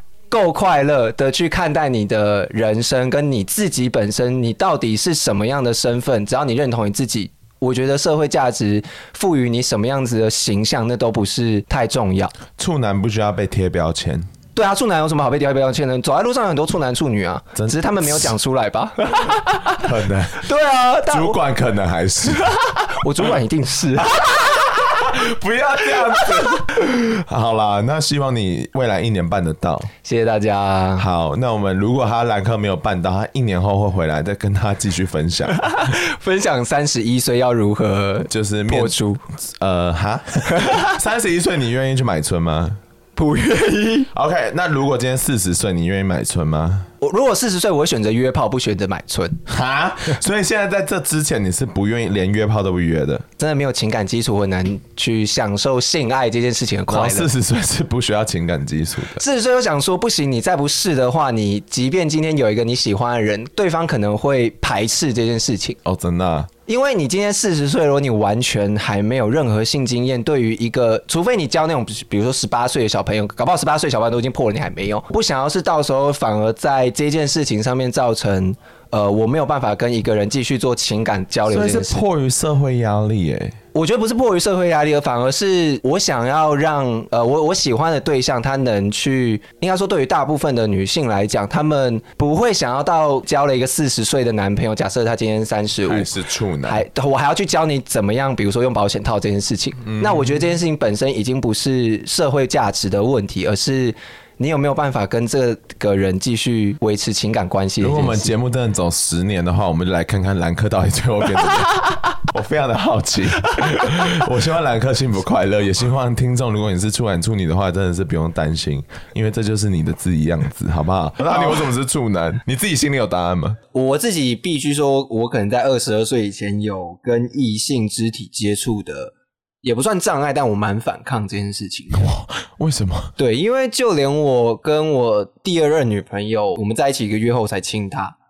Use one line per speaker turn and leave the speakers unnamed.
够快乐的去看待你的人生，跟你自己本身，你到底是什么样的身份，只要你认同你自己。我觉得社会价值赋予你什么样子的形象，那都不是太重要。
处男不需要被贴标签，
对啊，处男有什么好被标标签呢？走在路上有很多处男处女啊，
真
只是他们没有讲出来 吧？
可能
对啊，但
主
我
管可能还是
我主管一定是。
不要这样子。好啦，那希望你未来一年办得到。
谢谢大家。
好，那我们如果他兰克没有办到，他一年后会回来再跟他继续分享，
分享三十一岁要如何
就是面
破除？
呃 哈，三十一岁你愿意去买春吗？
不愿意。
OK，那如果今天四十岁，你愿意买春吗？
我如果四十岁，我会选择约炮，不选择买春。
哈，所以现在在这之前，你是不愿意连约炮都不约的，
真的没有情感基础，很难去享受性爱这件事情的
然
快
后
乐。
四十岁是不需要情感基础的。
四十岁又想说不行，你再不试的话，你即便今天有一个你喜欢的人，对方可能会排斥这件事情，
哦，真的啊、
因为你今天四十岁，如果你完全还没有任何性经验，对于一个，除非你教那种，比如说十八岁的小朋友，搞不好十八岁小朋友都已经破了，你还没有，不想要是到时候反而在这件事情上面造成，呃，我没有办法跟一个人继续做情感交流
所
这
以
件
是
事。
迫于社会压力、哎，
我觉得不是迫于社会压力，而反而是我想要让呃我我喜欢的对象，他能去，应该说对于大部分的女性来讲，她们不会想要到交了一个四十岁的男朋友，假设他今天三十五，
还是处男
还？我还要去教你怎么样，比如说用保险套这件事情。
嗯
那我觉得这件事情本身已经不是社会价值的问题，而是你有没有办法跟这个人继续维持情感关系的一
如
件事。
果我们节目真的走十年的话，我们就来看看兰克到底最后变成怎样。 我非常的好奇， 我希望兰克幸福快乐，也希望听众，如果你是处男处女的话，真的是不用担心，因为这就是你的自己样子，好不好？ 那你为什么是处男？你自己心里有答案吗？
我自己必须说，我可能在二十二岁以前有跟异性肢体接触的，也不算障碍，但我蛮反抗这件事情的。
为 什么？
对，因为就连我跟我第二任女朋友，我们在一起一个月后才亲她。